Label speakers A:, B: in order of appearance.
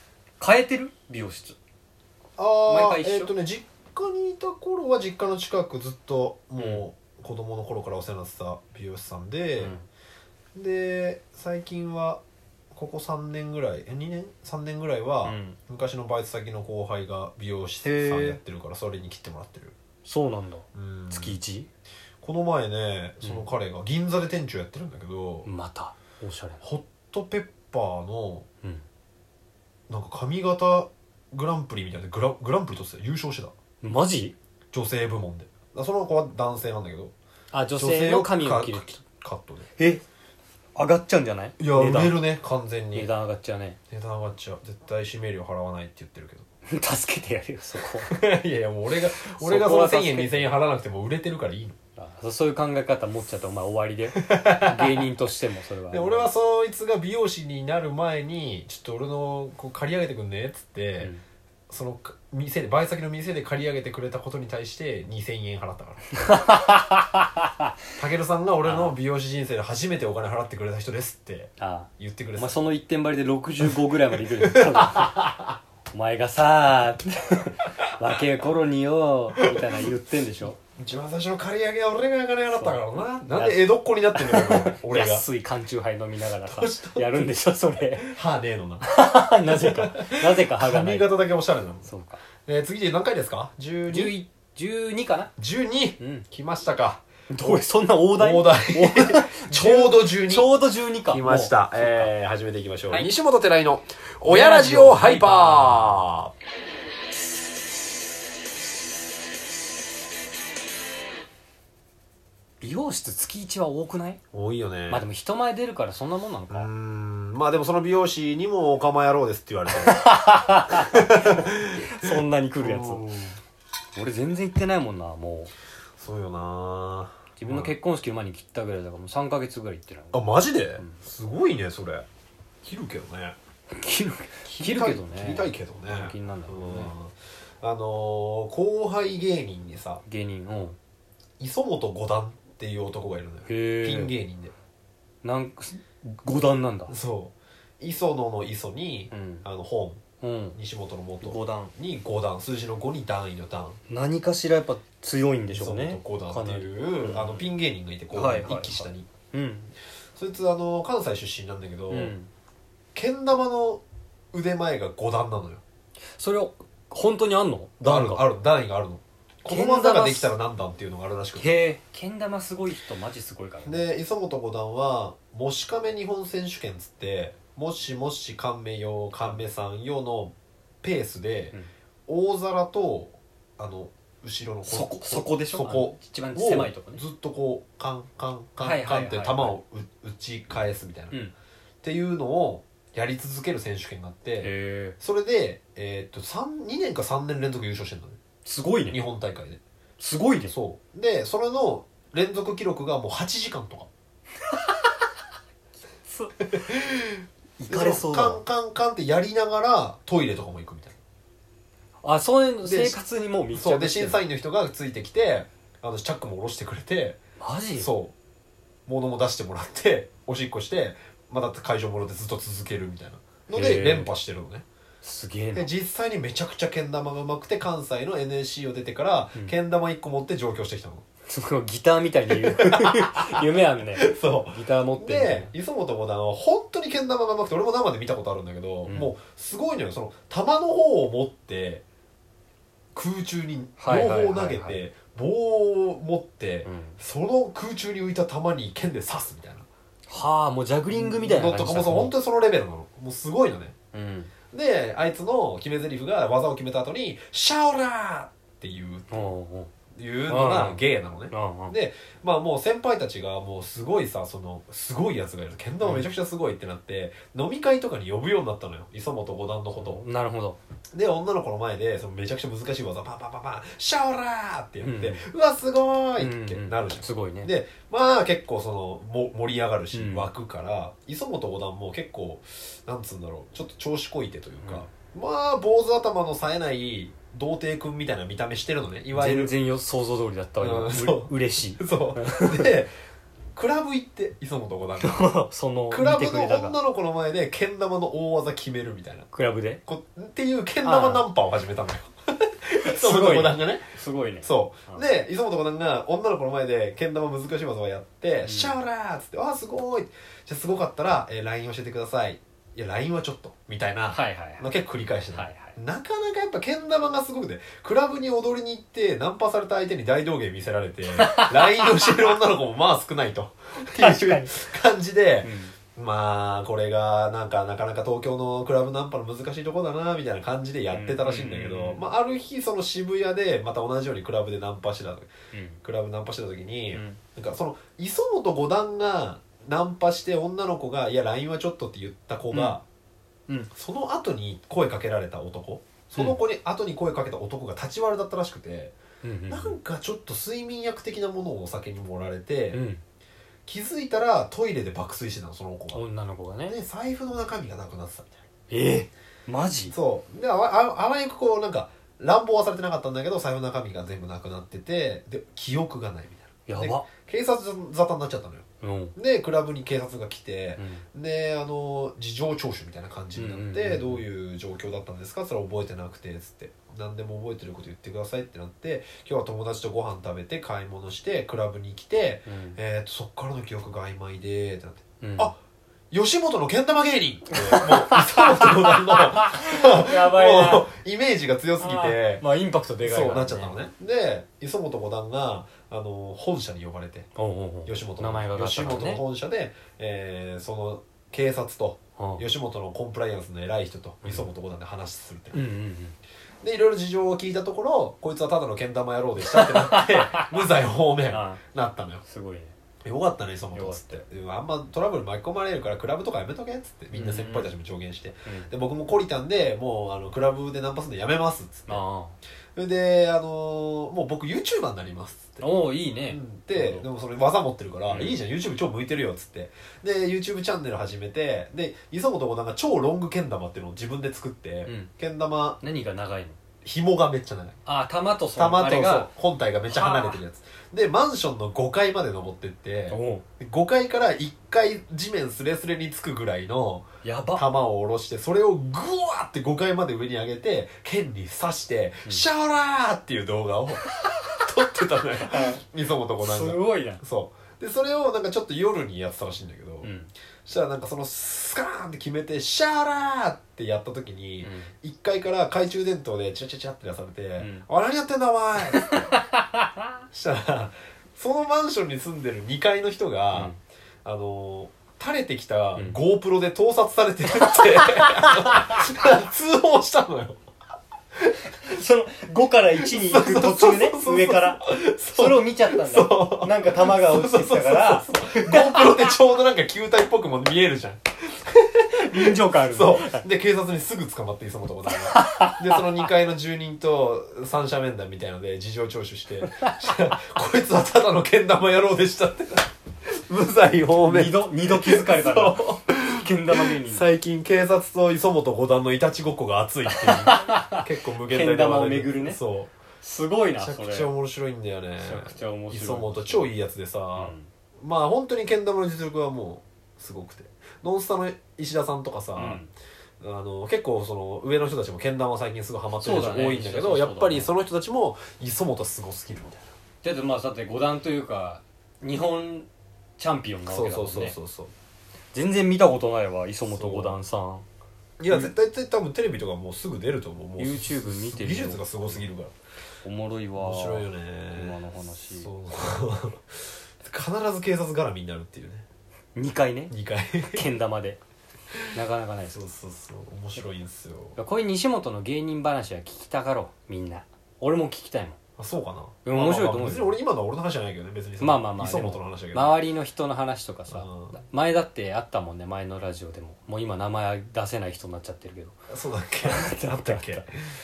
A: 変えてる美容室
B: ああ
A: 毎回一緒
B: えっ、とね実家にいた頃は実家の近くずっともう子供の頃からお世話になってた美容師さんで、で最近はここ3年ぐらいえ2年3年ぐらいは、
A: うん
B: 昔のバイト先の後輩が美容師さ
A: へ
B: ん
A: ー
B: やってるからそれに切ってもらってる、
A: そうなんだ
B: うん
A: 月 1?
B: この前ねその
A: うん
B: 彼が銀座で店長やってるんだけど、
A: またおしゃれな
B: ホットペッパーの
A: うん
B: なんか髪型グランプリみたいなグラグランプリ取ってたよ優勝してた
A: マジ
B: 女性部門でだその子は男性なんだけど
A: あ女性の髪を切る
B: 女性をカカットで
A: え上がっちゃうんじゃない
B: いや
A: 値
B: 売
A: 段
B: れるね完全に
A: 値
B: 値段
A: 段上がっちゃうね
B: 上がっちゃう絶対指名料払わないって言ってるけど
A: 助けてやるよそこ
B: いやいやもう俺が
A: そこ は
B: 俺がその1000円
A: 助け
B: 2000
A: て
B: 円払わなくても売れてるからいいの
A: あそそういう考え方持っちゃったらお前終わ りで芸人としてもそれは
B: で俺はそいつが美容師になる前にちょっと俺のこう借り上げてくんねっつって、
A: うん
B: そのか店でバイト先の店で借り上げてくれたことに対して2000円払ったから たけるさんが俺の美容師人生で初めてお金払ってくれた人ですって
A: あ
B: 言ってく
A: あ
B: れ
A: お
B: てた
A: 前その一点張りで65ぐらいまでいくよ多分 お前がさあ 若え頃によみたいな言ってんでしょ
B: 一番最初の借り上げは俺がお金払ったからななんで江戸っ子になってん だよ俺が
A: 安い缶チューハイ飲みながらさやるんでしょそれ
B: 歯ねえのな
A: なぜかなぜか歯がな
B: 髪
A: い
B: 型だけおしゃれなの、
A: そうか
B: えー、次で何回ですか 12?12
A: 11 12かなうん
B: 来ましたか
A: どうそんな大台
B: 大台 ちょうど
A: ちょ
B: 12
A: うど12か
B: 来ました
A: もう
B: えー、始めていきましょう、
A: はい
B: 西本寺井の「親ラジオハイパー」
A: 美容室月1は多くない
B: 多いよね
A: まあでも人前出るからそんなもんなの
B: うー
A: か
B: んまあでもその美容師にも「お釜野郎です」って言わ れて
A: そんなに来るや
B: うん
A: つ俺全然行ってないもんなもう
B: そうよな
A: 自分の結婚式の前に切ったぐらいだからもう3ヶ月ぐらい行ってない
B: あマジで、すごいねそれ切るけどね
A: 切る切るけどね
B: 切りたいけどね
A: 気になるんだろうね
B: うんあのー後輩芸人にさ
A: 芸人うん
B: 磯本五段っていう男がいるのよ
A: へえ
B: ピン芸人で
A: なん五段なんだ
B: そう磯野の磯に、
A: うん
B: あの本
A: うん
B: 西本の元
A: 五段
B: に五段数字の5に段位の段
A: 何かしらやっぱ強いんでしょ
B: 磯
A: う
B: 本
A: ね
B: 五段って
A: かなり
B: いう、
A: うん
B: あのピン芸人がいてこう、
A: はいはいはい
B: 一気下に
A: うん
B: そいつあの関西出身なんだけど、
A: うん
B: けん玉の腕前が5段なのよ
A: それを本当にあんの
B: あ
A: 段
B: る
A: が
B: ある段位があるのこ
A: け
B: の
A: ん玉
B: 技ができたら何段っていうのがあるらしくて
A: へえけん玉すごい人マジすごいからね
B: で磯本五段は「もし亀日本選手権」っつって「もしもし亀よ亀さんよ」のペースで、
A: うん
B: 大皿とあの後ろの
A: そこ
B: の
A: そこでしょ
B: そこ
A: あの一番
B: を
A: 狭いとこね
B: ずっとこうカンカンカ
A: は
B: ン
A: い
B: カ
A: はい
B: ン
A: は
B: っ
A: い
B: て
A: はい
B: 球をう打ち返すみたいな、
A: うん
B: っ
A: へ
B: ていうのをやり続ける選手権があって、
A: え
B: それで、えーっと3 2年か3年連続優勝してるのね
A: すごい
B: 日
A: ね
B: 本大会です
A: ごいね
B: そうでそれの連続記録がもう8時間とか
A: い
B: でカンカンカンってやりながらトイレとかも行くみたい
A: あそういうの
B: で
A: 生活にもう
B: な
A: 密
B: そう
A: 着
B: で
A: して
B: 審
A: る
B: 査員の人がついてきてあのチャックも下ろしてくれて
A: マジ
B: そう物も出してもらっておしっこしてまた会場もろってずっと続けるみたいなの
A: へ
B: で
A: ー
B: 連覇してるのね
A: すげえな
B: で実際にめちゃくちゃけん玉がうまくて関西の NSC を出てから
A: うん
B: けん玉1個持って上京してきたの、
A: すごいギターみたいに 言う夢あんね
B: そう
A: ギター持ってみたい
B: で磯本五段は本当にけん玉がうまくて俺も生で見たことあるんだけど、
A: うん
B: もうすごいのよその玉の方を持って空中に
A: はい
B: 両
A: はいはいはい
B: 方投げて棒を持って、
A: な、うん、
B: その空中に浮いた玉に剣で刺すみたいな
A: はあもうジャグリングみたいな
B: の
A: 感
B: とか
A: じ
B: もそう本当にそのレベルなのもうすごいのね
A: うん
B: であいつの決め台詞が技を決めた後に「シャオラー!」って言う
A: おうおう
B: いうのが
A: うん
B: 芸なのね
A: うんうん
B: でまあもう先輩たちがもうすごいさそのすごいやつがいるけん玉めちゃくちゃすごいってなって、飲み会とかに呼ぶようになったのよ磯本五段のことを
A: なるほど
B: で女の子の前でそのめちゃくちゃ難しい技パンパンパンパン「シャオラー!」ってやって「うわすごーい!」ってなるじゃん、
A: すごいね
B: でまあ結構そのも盛り上がるし、
A: うん
B: 湧くから磯本五段も結構なんつうんだろうちょっと調子こいてというか、まあ坊主頭の冴えない童貞君みたいな見た目してるのねいわゆ
A: 全
B: る
A: 然よ想像通りだったわ
B: う
A: よ
B: んそう
A: 嬉しい
B: そうでクラブ行って磯本五段が
A: その
B: クラブ
A: 見てく
B: の
A: れたが
B: 女の子の前でけん玉の大技決めるみたいな
A: クラブで
B: こっていうけん玉ナンパを始めたのよ磯
A: すごいね
B: 本五段がね
A: すごいね
B: そうう。
A: ん
B: で、磯本五段が女の子の前で、けん玉難しい技をやって、
A: うん
B: シャオラーっつって、わあ、すごいじゃあすごかったら、えー LINE 教えてください。いや、LINE はちょっと。みたいな
A: はいはいはい
B: の結構繰り返してた
A: はいはい
B: なかなかやっぱけん玉がすごくて、クラブに踊りに行って、ナンパされた相手に大道芸見せられて、LINE 教える女の子もまあ少ないと。って
A: 確
B: い
A: かに
B: う感じで、
A: う
B: まあ、これが、なんか、なかなか東京のクラブナンパの難しいとこだな、みたいな感じでやってたらしいんだけ
A: うんうん
B: ど
A: う、ん
B: まあ、ある日、その渋谷で、また同じようにクラブでナンパしてた時、
A: ん
B: クラブナンパしてた時に、
A: うん
B: なんか、その、磯本五段がナンパして、女の子が、いや、LINE はちょっとって言った子が、
A: うんうん
B: その後に声かけられた男、その子に、後に声かけた男が立ち悪だったらしくて、
A: うんうん
B: なんかちょっと睡眠薬的なものをお酒に盛られて、
A: うん
B: 気づいたらトイレで爆睡してたの、その子が。
A: 女の子がね
B: で財布の中身がなくなってたみたい
A: えーマジ
B: なそうであわああわゆくこうなんか乱暴はされてなかったんだけど財布の中身が全部なくなっててで記憶がないみたいな
A: やば
B: 警察沙汰になっちゃったのよ
A: うんうん
B: でクラブに警察が来て、であの事情聴取みたいな感じになって、
A: うんうんうん
B: どういう状況だったんですかそれは覚えてなくてつって何でも覚えてること言ってくださいってなって今日は友達とご飯食べて買い物してクラブに来て、
A: うん
B: えー、とそっからの記憶が曖昧でってなって
A: うん
B: あ吉本のけん玉芸人ってもう磯本五段の
A: やばいな
B: もうイメージが強すぎて
A: あーまあインパクトでかい
B: そう
A: から
B: なっちゃったのねで磯本五段があの本社に呼ばれて
A: おうおうおう
B: 吉本の
A: 名前が上がった
B: 吉
A: から
B: 本の
A: ね
B: 本社で、えーその警察と
A: うん
B: 吉本のコンプライアンスの偉い人と
A: うん
B: 磯本五段で話するって、
A: うんうん
B: でいろいろ事情を聞いたところこいつはただのけん玉野郎でしたってなって 無罪方
A: う
B: 面
A: んあ
B: なったのよ
A: ーすごいね
B: よかったね磯本
A: よ
B: っ
A: かっ
B: つってうんあんまトラブル巻き込まれるからクラブとかやめとけっつってみんな先輩たちも上限して、
A: うん
B: で僕も懲りたんでもうあのクラブでナンパするのやめますっつって
A: あ
B: それで、あのーもう僕 YouTuber になりますっつって。
A: ーおおいい
B: うん
A: ね
B: ででもそれ技持ってるから、
A: うん
B: いいじゃん YouTube 超向いてるよっつってで YouTube チャンネル始めてで磯本もなんか超ロングけん玉っていうのを自分で作って、
A: うん
B: けん玉
A: 何が長いの
B: 紐がめっちゃ長い
A: あー玉とその
B: 玉
A: あ
B: と
A: れ
B: そう
A: が
B: 本体がめっちゃ離れてるやつでマンションの5階まで登ってって
A: おう
B: 5階から1階地面スレスレにつくぐらいの
A: やば
B: 玉を下ろしてそれをグワーって5階まで上に上げて剣に刺して「
A: うん
B: シャオラー!」っていう動 画を撮ってたのよ磯本子なん
A: す
B: か
A: ごいな
B: そうでそれをなんかちょっと夜にやってたらしいんだけど、
A: うん
B: そしたらなんかそのスカーンって決めて「シャオラー!」ってやった時に、1階から懐中電灯でチャチャチャって出されて
A: ん
B: 「あ何やってんだお前!」 ってそしたらそのマンションに住んでる2階の人が、
A: うん
B: あの垂れてきた
A: うん
B: GoPro で盗撮されてるって、 あの通報したのよ
A: その5から1に行く途
B: そ
A: 中ね
B: うそうそうそう
A: 上から
B: そう
A: それを見ちゃったん
B: そ
A: だなんか玉が落ちてきたから
B: そうそうそう GoPro ってちょうどなんか球体っぽくも見えるじゃん
A: 臨場感ある
B: そうで警察にすぐ捕まって磯本五段がでその2階の住人と三者面談みたいので事情聴取して したらこいつはただのけん玉野郎でしたって無罪方面
A: 二度二度気づかれたなけん玉芸人
B: 最近警察と磯本五段のいたちごっこが熱い っていう結構無限大
A: けん玉を巡るね
B: そう
A: すごい
B: め
A: な
B: ちゃ
A: それ
B: くちゃ面白いんだよねめ
A: ちゃくちゃ面白い
B: 磯本超いいやつでさ、まあ本当にけん玉の実力はもうすごくてノンスタの石田さんとかさ、
A: うん
B: あの結構その上の人たちもけん玉最近すごいハマってる人
A: そうだね
B: 多いんだけ
A: 石田さん
B: ど
A: そうだ
B: や
A: ね
B: っぱりその人たちも磯本すごすぎるみたい
A: だってまあだって五段というか日本チャンピオン
B: な
A: なわ
B: そ
A: け
B: う
A: だ
B: そ
A: も
B: うんそう
A: ね
B: そうそう
A: 全然見たことないわ磯本五段さん
B: いや絶対多分テレビとかもうすぐ出ると思うもう
A: YouTube 見てみ
B: 技
A: よう
B: 術がすごすぎるから
A: おもろいわ
B: 面白いよね
A: 今の話
B: そう必ず警察絡みになるっていうね
A: 2 回ね
B: 2回
A: けん玉でなかなかないです
B: そうそうそう面白いんすよ
A: こういう西本の芸人話は聞きたかろうみんな俺も聞きたいもん
B: あそうかな、
A: うん
B: まあまあまあ
A: 面白いと思うよ
B: 別に俺今のは俺の話じゃないけどね別にその
A: まあまあまあ
B: 磯本の話だけど、
A: 周りの人の話とかさ
B: うん
A: 前だってあったもんね前のラジオでももう今名前出せない人になっちゃってるけど
B: そうだっけあったっ
A: あっ
B: け